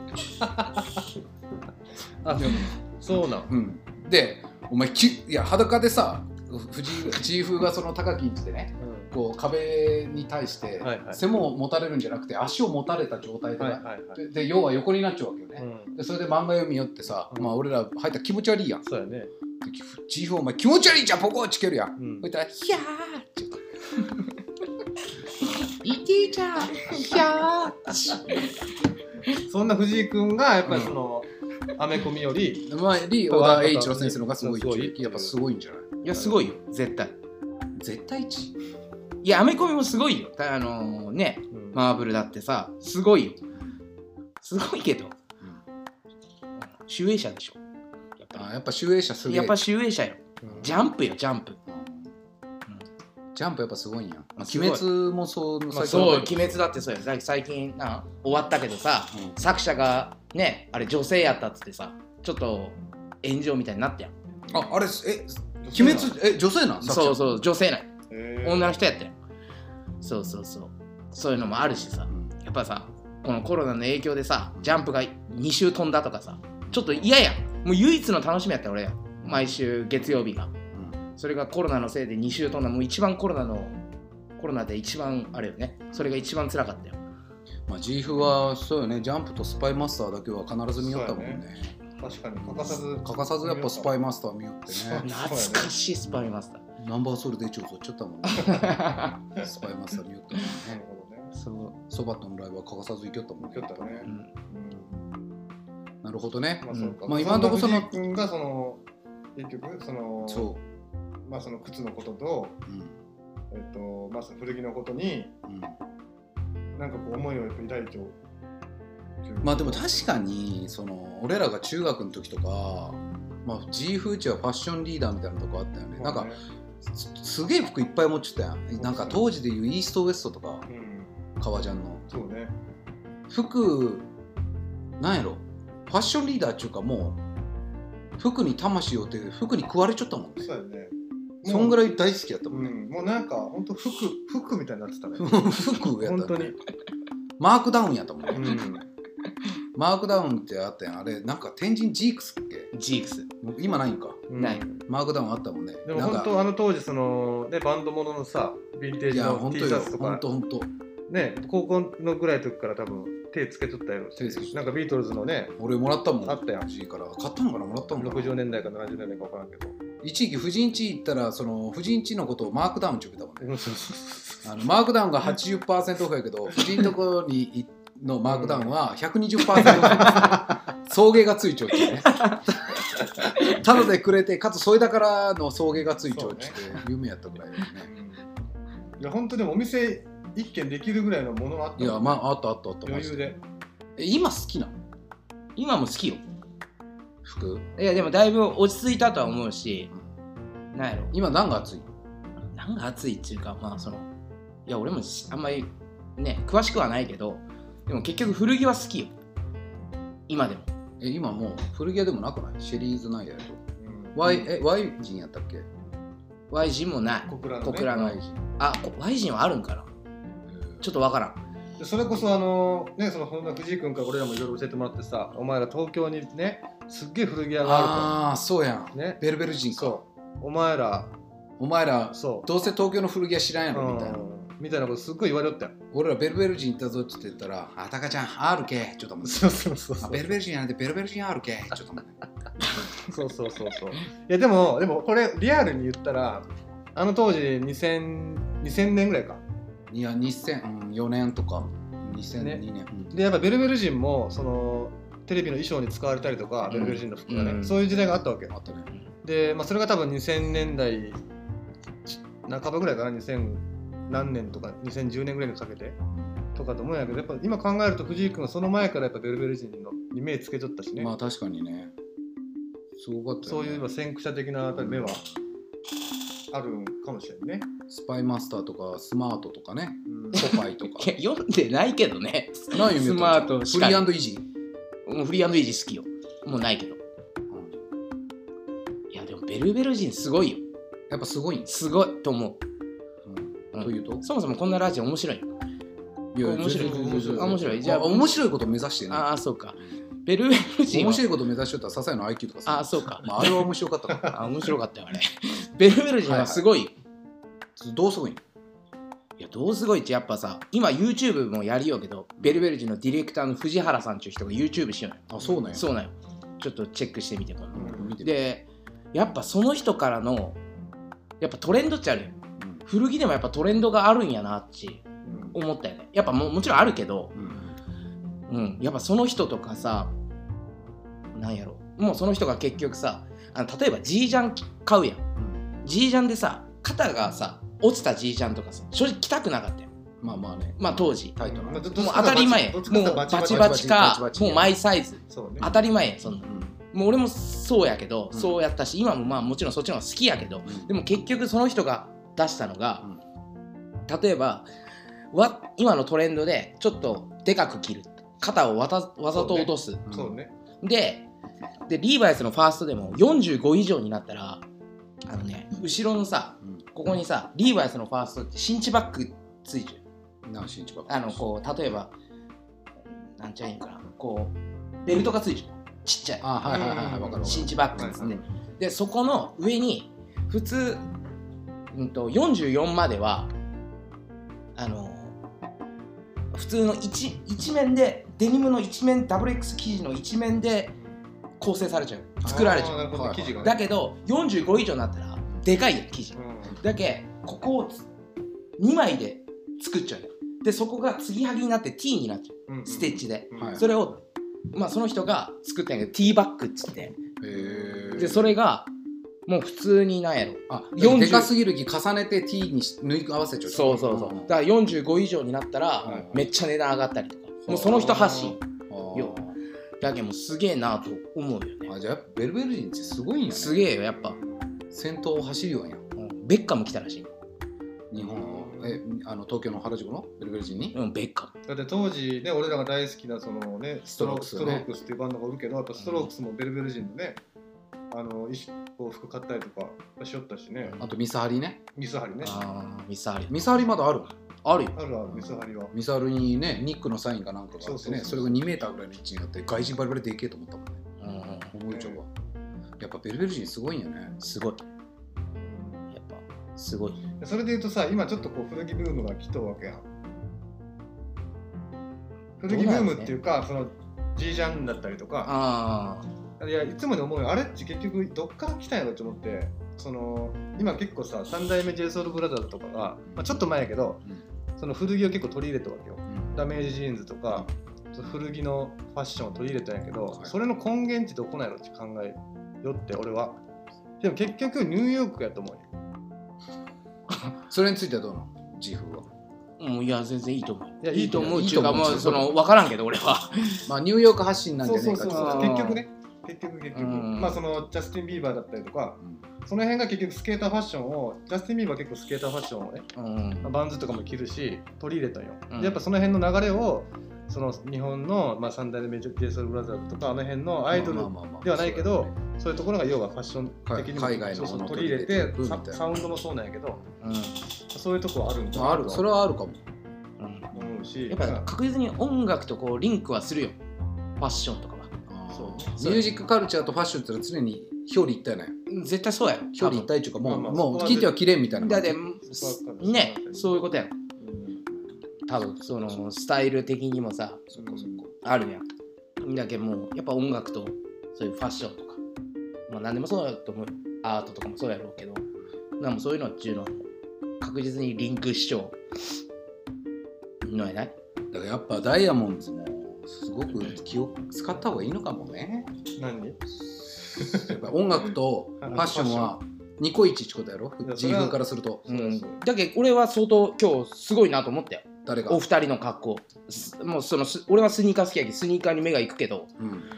あでもそうなん。うん、でお前きいや裸でさ藤井藤井風がその高木んちでねうんこう壁に対して、はいはい背も持たれるんじゃなくて足を持たれた状態で,、はいはいはい。でで要は横になっちゃうわけようね、ん。でそれで漫画読みよってさ、うんまあ俺ら入ったら気持ち悪いやんでそうやね。藤井風お前気持ち悪いじゃんポコッチけるやんうんそし。たら「ひゃー」って言うから「いてじゃんひゃそんな藤井君がやっぱりそのアメコミよりー」まあリ小田栄一郎先生の方がすごいすごいやっぱすごいんじゃないいやすごいよ絶対絶対一いやアメコミもすごいよだあのーねうんマーブルだってさすごいよすごいけど集英社でしょやっぱあやっぱ集英社すりげえやっぱ集英社ようんジャンプよジャンプジャンプやっぱすごいんやまあ鬼滅もそうまあ、最そう近「鬼滅」だってそうやさ最近な終わったけどさ、うん作者がねあれ女性やったっつってさちょっと炎上みたいになったやんああれえ鬼滅え女性なん作者そうそう女性なんへー女の人やったやんそうそうそうそういうのもあるしさうんやっぱさこのコロナの影響でさジャンプが2週飛んだとかさちょっと嫌やんもう唯一の楽しみやったよ俺や毎週月曜日がそれがコロナのせいで2週飛んだもう一番コロナのコロナで一番あれよねそれが一番辛かったよまあ G フはそうよねジャンプとスパイマスターだけは必ず見よったもんそうね確かに欠かさず欠かさずやっぱスパイマスター見よってね懐かしいスパイマスターナンバーソウルで一応取っちゃったもんねスパイマスター見 よったもんなるね。ほどね。 そう、そばとのライブは欠かさず行きよったもんね。行きよったねうん、うんなるほどね。まあそうか。まあ今のとこそそんのな藤井君がその結局そのそまあその靴のこととう。うん。えっとまあその古着のことにうん、なんかこう思いをやっぱ抱いておまあでも確かにその俺らが中学の時とか、まあ、G 風潮はファッションリーダーみたいなとこあったよね。なんかすすげえ服いっぱい持っちゃったやん。なんか当時でいうイーストウエストとかうん革ジャンのそうね。服なんやろファッションリーダーっちゅうかもう服に魂をって服に食われちゃったもんね。そうだよね。そんぐい。らい大好きやったもんねうん。もうなんか本当服服みたいに なってたね。服や本った当ねに。マークダウンやったもんね、うん。マークダウンってあったやんあれなんか天神ジークスっけジークス今ないんかないマークダウンあったもんねでもなん本か当あの当時そのねバンドもののさヴィンテーいジやの本 T 当シよャツと本か当本当ね高校のぐらいの時から多分手つけとったよ手つけとったなんかビートルズのね俺もらったもんあったやん藤井から買ったのかなもらったのか60な年代か70年代か分からんけど一時期藤井んち行ったらその藤井んちのことをマークダウンって呼んでたもんねうんそうそうそうあのマークダウンが80%オフやけど藤井んとこにいのマークダウンは120%オフ送迎がついちゃうっていうねただでくれてかつそれだからの送迎がついちゃうっていう夢やったぐらいだよねいや本当でもお店一軒できるぐらいのものあったいや、まあ、あったあったあった。マ余ジ裕でえ、今好きな今も好きよ服いやでもだいぶ落ち着いたとは思うしなんやろ今何が暑いなんか暑いっていうかまあそのいや俺もしあんまりね詳しくはないけどでも結局古着は好きよ今でもえ、今もう古着屋でもなくないシリーズないやと。うん Y、え、Y 人やったっけ Y 人もない小倉のね小倉の Y 人。あこ Y 人はあるんかなちょっとわからんでそれこそあのねその本田藤井君から俺らもいろいろ教えてもらってさお前ら東京にねすっげえ古着屋があああ、そうやるん。とねベルベル人か。そうお前らお前ら、そうどうせ東京の古着屋知らんやろみたいな。うんみたいなことすっごい言われよったよ 俺らベルベル人行ったぞって言ったら、あたかちゃん、RK ちょっと待って。そうそうそうあそうベルベル人なんてベルベル人 RK ちょっと待って。そうそうそうそういやでもでもこれリアルに言ったらあの当時2000 2000年ぐらいかいや、2004年とか、2002年。でやっぱベルベル人もそのテレビの衣装に使われたりとか、うんベルベル人の服がね、うんそういう時代があったわけよあったね。で、まあ、それが多分2000年代ち半ばぐらいかな2000何年とか2010年ぐらいにかけてとかと思うんやけどやっぱ今考えると藤井君はその前からやっぱベルベル人のに目つけちゃったしね、まあ確かにね。すごかったそよ、うね。いうまあ先駆者的なやっぱり目はあるんかもしれんね、スパイマスターとかスマートとか ね。うんポパイとか。 いや読んでないけどね何読スみよマったートフしリかりーイージー。もうフリーイージー好きよもうないけどいやでもベルベル人すごいよやっぱすごいんです。すごいと思う、というとそもそもこんなラジオ面白いよいや面白い全然全然全然あ面白いじゃああ面白いこと目指してね。ああそうかベルベル人面は白いこと目指しとったら、ささいの IQ とかさ。あそうかまあ、あれは面白かったか あ面白かったよあれベルベル人はすごいよ、ら。どうすごいんいやどうすごいってやっぱさ今 YouTube もやりようけどベルベル人のディレクターの藤原さんっていう人が YouTube しようよあ、そうなんや。そうなんよちょっとチェックしてみてこの見てみよでやっぱその人からのやっぱトレンドっちゃあるよううん古着でもやっぱトレンドがあるんやなって思ったよねやっぱももちろんあるけど、うんうん、やっぱその人とかさなんやろもうその人が結局さあの例えば G ジャン買うやん G ジャンでさ肩がさ落ちた G ジャンとかさ正直着たくなかったよまあまあね。まあ当時タイトな。まあどどっもちうか当たり前やバチどもうっちかババチチババチチバかチバチもうマイサイズそうね当たり前やんそんなんもう俺もそうやけど、うんそうやったし今もまあもちろんそっちの方が好きやけどでも、も結局その人が出したのが、例えばわ今のトレンドでちょっとでかく切る肩をわたわざと落とす、そうねででリーバイスのファーストでも45以上になったらあのね後ろのさここにさリーバイスのファーストって新地バッグついてる何しんちばあのこう例えばなんちゃらいいんかなこうベルトがついてるちっちゃいあ、はいはいはいはい、わかるわかる。新地バッグっつって、はいでそこの上に普通、うん、と44まではあの普通の一一面でデニムの一面 WX 生地の一面で構成されちゃう作られちあーゃなるほどはい生地うがだねけど45以上になったらでかいやん生地うんだけここを2枚で作っちゃうよでそこが継ぎはぎになって T になっちゃうんうんうステッチで、うんそれをまあその人が作ったんやけど T バッグっつってへーでそれがもう普通になんやろあ、 40でかすぎる木重ねて T にし縫い合わせちゃう。そうそうそうだから45以上になったはいはいらめっちゃ値段上がったりとかもうその人発信よあだけどもうすげえなと思うよねーあ、じゃあやっぱベルベル人ってすごいんやね。すげえよやっぱ、先頭を走るようやん。うんベッカム来たらしい、日本の、え、あの東京の原宿のベルベル人に。うん、ベッカだって当時ね俺らが大好きなそのねストロークススストトロローーククスっていうバンドがおるけどやっぱストロークスもベルベル人のねあの衣装服買ったりとかしよったしねあとミサハリね。ミスハリねムああミサーリミサハリまだあるあるよあるあるミスハリはミサハリにね、ニックのサインかなんかがあそうっそてうね、そうそれが2メーターぐらいの位置になって、外人バリバリでけえと思ったもんね。うんうん思いちゃうわ。やっぱベルベル人すごいんよね。すごいやっぱすごいそれで言うとさ今ちょっとこう古着ブームが来とうわけやん古着ブームっていうかその G ジャンだったりとかあいやいつもね思うよあれっち結局どっから来たんやろって思ってその今結構さ三代目 j s o u l b r o t h e r とかが、まあ、ちょっと前やけど、その古着を結構取り入れたわけようんダメージジーンズとか、その古着のファッションを取り入れたんやけど、はいそれの根源地どこなんやろって考えよって俺はでも結局ニューヨークやと思うよそれについてはどうなのジーフは。あもうんいや全然いいと思ういやいいと思ういっいてという思かうもうその分からんけど俺はまあニューヨーク発信なんじそうゃなそいうかそうとかそうあー結局ね結局結局うんまあそのジャスティン・ビーバーだったりとかうんその辺が結局スケーターファッションをジャスティン・ビーバー結構スケーターファッションをねうんバンズとかも着るし取り入れたんよ、うんでやっぱその辺の流れをその日本の、まあ、三代目 j s o u l b r o t h e r とかあの辺のアイドル、まあまあまあまあではないけどそういうところが要はファッション的にも海外のそうそうものを取り入れて取り入れていくみたいサなサウンドもそうなんやけどうんそういうとこはあるんまああるそれははあるかも。うん思うしやっぱ確実に音楽とこうリンクはするよファッションとかはそうミュージックカルチャーとファッションってのは常に表裏一体なんや。絶対そうやろ表裏一体っていうかもう、まあまあもそうこは聞いてはきれんみたいなだ感っじ。てそこはねそうそういうことやろうん多分そのスタイル的にもさそっかそっかあるやんだけどもうやっぱ音楽とそういうファッションとかまあ何でもそうだと思うよアートとかもそうやろうけどなんかもうそういうのっていうのは確実にリンクしちゃうのやないだからやっぱダイヤモンドズもすごく気を使った方がいいのかもね何にやっぱ音楽とファッションはニコイチってことやろいやそ自れは分からするとうん、だけど俺は相当今日すごいなと思ったよ誰がお二人の格好すもうそのす俺はスニーカー好きやけどスニーカーに目がいくけどうん